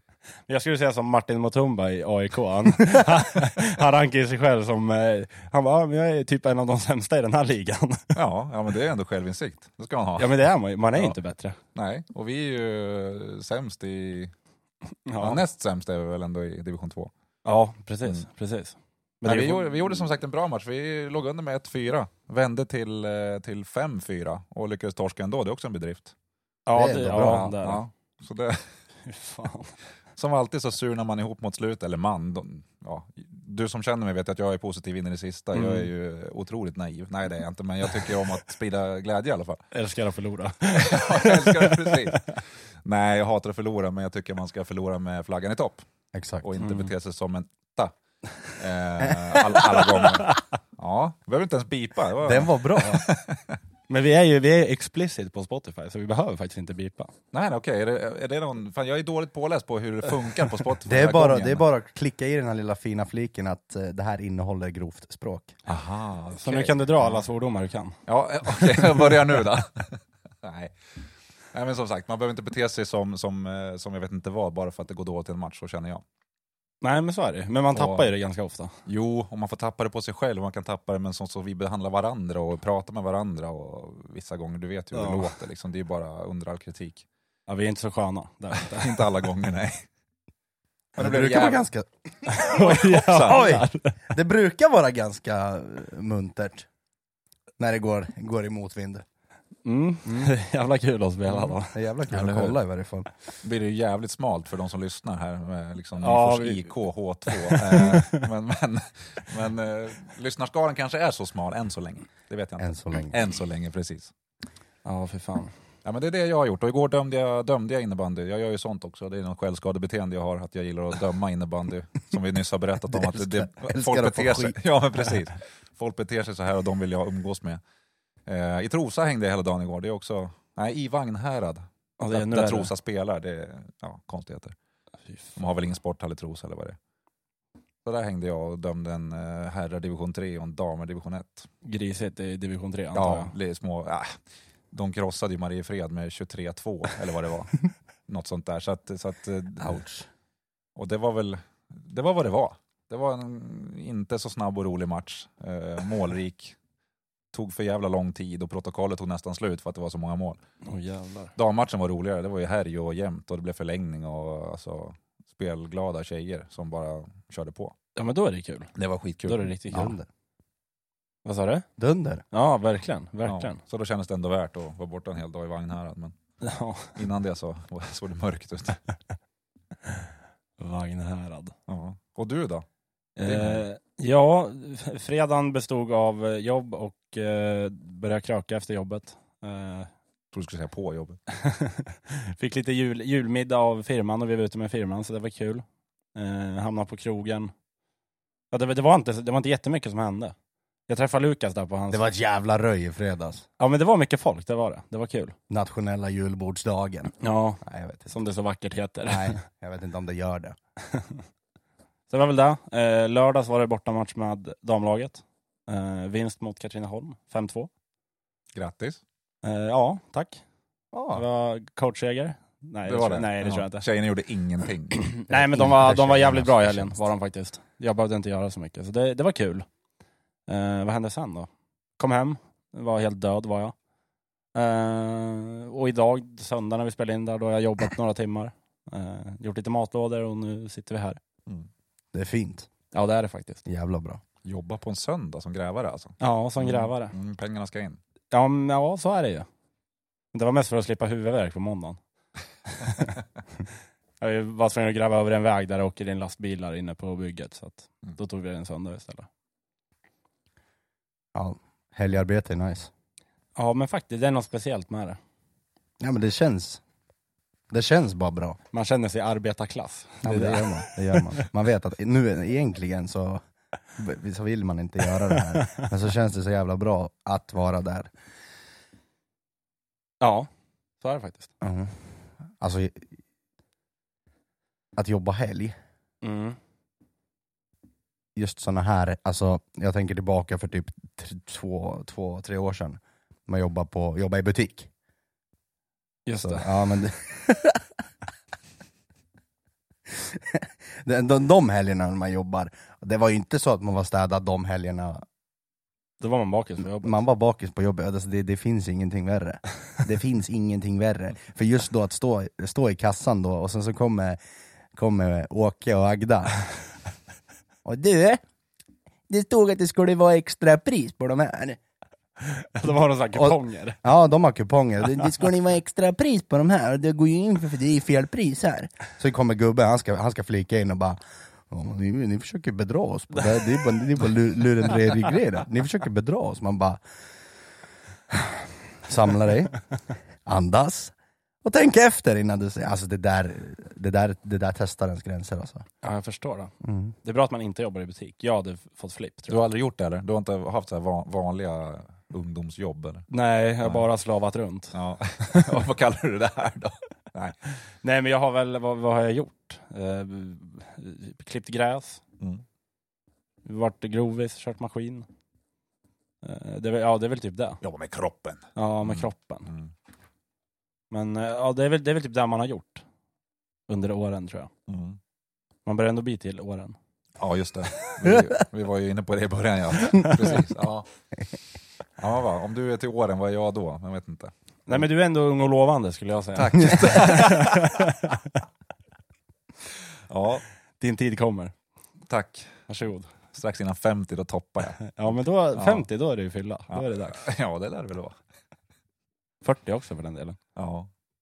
Jag skulle säga som Martin Mutumba i AIK. Han, han rankar ju sig själv som, eh, han bara, "Ja, men jag är typ en av de sämsta i den här ligan. Ja, ja, men det är ändå självinsikt. Det ska man ha. Ja men det är man ju, man är ju Ja. inte bättre. Nej, och vi är ju sämst i... Ja. Ja, Näst sämst är vi väl ändå i division 2. ja precis, Mm. precis. Men Nej, det vi, är ju- gjorde, vi gjorde som sagt en bra match. Vi låg under med 1-4, vände till, eh, till 5-4 och lyckades torska ändå. Det är också en bedrift. ja, Det det, är ändå ja, där. ja. Så det, Fy Fan. som alltid så surnar man ihop mot slut, eller man. De, ja, du som känner mig vet att jag är positiv in i det sista. Mm. Jag är ju otroligt naiv. Nej det är jag inte, men jag tycker om att sprida glädje i alla fall. Älskar att förlora. jag älskar det precis. Nej, jag hatar att förlora, men jag tycker man ska förlora med flaggan i topp Exakt. och inte Mm. bete sig som en ta. Eh, alla, alla gånger. Ja, jag behöver inte ens bipa. Det var- Den var bra. Men vi är ju vi är explicit på Spotify så vi behöver faktiskt inte bipa. Nej, nej, okej. Är det, är det någon... Fan, jag är dåligt påläst på hur det funkar på Spotify. Det är, den här bara, gången. det är bara att klicka i den här lilla fina fliken att eh, det här innehåller grovt språk. Aha, Så okej. nu kan du dra alla svordomar du kan. Ja, eh, okej. jag börjar nu då. nej. nej, men som sagt, man behöver inte bete sig som, som, eh, som jag vet inte vad, bara för att det går dåligt i en match, så känner jag. Nej men så är det ju. Men man Och- tappar ju det ganska ofta. Jo, och man får tappa det på sig själv, och man kan tappa det men som så vi behandlar varandra och pratar med varandra och vissa gånger, du vet ju hur det Ja. låter liksom. Det är ju bara under all kritik. Ja, vi är inte så sköna. Där. inte alla gånger, nej. Men Det det blev brukar, vara jävla- ganska, ja, oj, det brukar vara ganska eh, muntert när det går, går i motvind. mm. Jävla kul att spela då. Det är jävla kul Eller att hur? kolla i varje fall. blir det ju jävligt smalt för de som lyssnar här med liksom Ja, Nyfors vi- IK H2. Eh, men men, men eh, lyssnarskaran kanske är så smal än så länge. Det vet jag inte. Än så länge. Än så länge, precis. Ja för fan. Ja, men det är det jag har gjort och igår dömde jag, dömde jag innebandy. Jag gör ju sånt också, det är något självskadebeteende jag har, att jag gillar att döma innebandy. Som vi nyss har berättat om, att det, älskar folk, att få beter sig, skit. ja, men precis. folk beter sig så här och de vill jag umgås med. Eh, I Trosa hängde jag hela dagen igår, det är också, nej i Vagnhärad, Ja, det är där, ännu där värre. Trosa spelar, det är ja, konstigheter. Fy De har väl ingen sporthall i Trosa eller vad det är. Så där hängde jag och dömde en eh, herrar division 3 och en damer division 1. Grisigt i division 3 antar Ja, jag. li- små, äh, de krossade ju Mariefred med 23-2 eller vad det var. Något sånt där. Så att, så att, eh, Ouch. och det var väl det var vad det var. Det var en inte så snabb och rolig match. Eh, målrik. Tog för jävla lång tid och protokollet tog nästan slut för att det var så många mål. Åh jävlar. Dammatchen var roligare. Det var ju härj och jämnt och det blev förlängning och alltså, spelglada tjejer som bara körde på. Ja men då är det kul. Det var Då är skitkul. det riktigt kul. Dunder. Vad sa du? Dunder. Ja, verkligen. Ja, Verkligen. så då kändes det ändå värt att vara borta en hel dag i vagn här. Men Ja. innan det så såg det mörkt ut. Vagnhärad. Ja. Och du då? Eh, ja, f- fredagen bestod av eh, jobb och eh, började kröka efter jobbet. Eh, tror du skulle säga på jobbet. fick lite jul, julmiddag av firman och vi var ute med firman så det var kul. Eh, hamnade på krogen. Ja, det, var- det, var inte, det var inte jättemycket som hände. Jag träffade Lukas där på hans... Det var Alltså. ett jävla röj i fredags. Ja men det var mycket folk, det var det. Det var kul. Nationella julbordsdagen. Ja, Nej jag vet inte. som det så vackert heter. Nej, jag vet inte om det gör det. Så det var väl det. Eh, lördags var det bortamatch med damlaget. Eh, vinst mot Katrineholm, 5-2. Grattis. Eh, ja, tack. Det Ja, var coachseger. Nej, det, tror- nej, det tror jag inte. Tjejerna gjorde ingenting. Nej, men de var, inte de var jävligt bra i tjejernas helgen, var de faktiskt. Jag behövde inte göra så mycket, så det, det var kul. Eh, vad hände sen då? Kom hem, var helt död var jag. Eh, och idag, söndag när vi spelade in där, då har jag jobbat några timmar. Eh, gjort lite matlådor och nu sitter vi här. det är fint. Ja, det är det faktiskt. Jävla bra. Jobba på en söndag som grävare alltså. Ja, som grävare. Mm, pengarna ska in. Ja, men, ja, så är det ju. Men det var mest för att slippa huvudvärk på måndagen. jag var tvungen att gräva över en väg där det åker in lastbilar inne på bygget. Så att, Mm. då tog vi den söndag istället. Ja, helgarbete är nice. Ja, men faktiskt, det är något speciellt med det. Ja men det känns. Det känns bara bra. Man känner sig arbetarklass. Ja, men det, gör man, det gör man. Man vet att nu egentligen så, så vill man inte göra det här. Men så känns det så jävla bra att vara där. Ja, så är det faktiskt. Mm. Alltså, att jobba helg, just såna här, alltså jag tänker tillbaka för typ t- två, två tre år sedan. Man jobbar, på, jobbar i butik. Just Så, det. ja, men det... de, de, de helgerna när man jobbar, det var ju inte så att man var städad de helgerna Då var man bakis på jobbet. Man var bakis på jobbet, alltså det, det finns ingenting värre. Det finns ingenting värre. För just då att stå, stå i kassan då och sen så kommer, kommer Åke och Agda. Och du, det stod att det skulle vara extra pris på de här. Då var de så här kuponger. Ja, de har kuponger. Det, det skulle vara extra pris på de här. Det går ju in för för det är fel pris här. Så kommer gubben, han ska, han ska flika in och bara "Ja, men ni, ni försöker bedra oss, på det, här. det är bara, det är bara lu- lurendrejeri-grejer. där. Ni försöker bedra oss. Man bara... Samla dig, andas och tänk efter innan du säger... Alltså det där, det där, det där testar ens gränser alltså. Ja, jag förstår det. Mm. Det är bra att man inte jobbar i butik. Jag hade f- fått flipp Du tror jag. har aldrig gjort det eller? Du har inte haft så här va- vanliga ungdomsjobb eller? Nej, jag har Nej. bara slavat runt. Ja. vad kallar du det här då? Nej, men jag har väl, vad, vad har jag gjort? Eh, klippt gräs, Mm. varit grovis, kört maskin. Eh, det, är väl- ja, det är väl typ det. Jobba med kroppen. Ja, med Mm. kroppen. Mm. Men eh, ja, det, är väl, det är väl typ det man har gjort under åren tror jag. Mm. Man börjar ändå bli till åren. Ja just det. Vi, vi var ju inne på det i början ja. Precis. Ja. Ja, va. Om du är till åren, vad är jag då? Jag vet inte. Nej, men du är ändå ung och lovande skulle jag säga. Tack. Ja, Din tid kommer. tack. Varsågod. Strax innan 50 då toppar jag. Ja, men då, 50, då är det ju fylla. Ja. Då är det dags. Ja, det lär det väl vara. 40 också för den delen. Ja.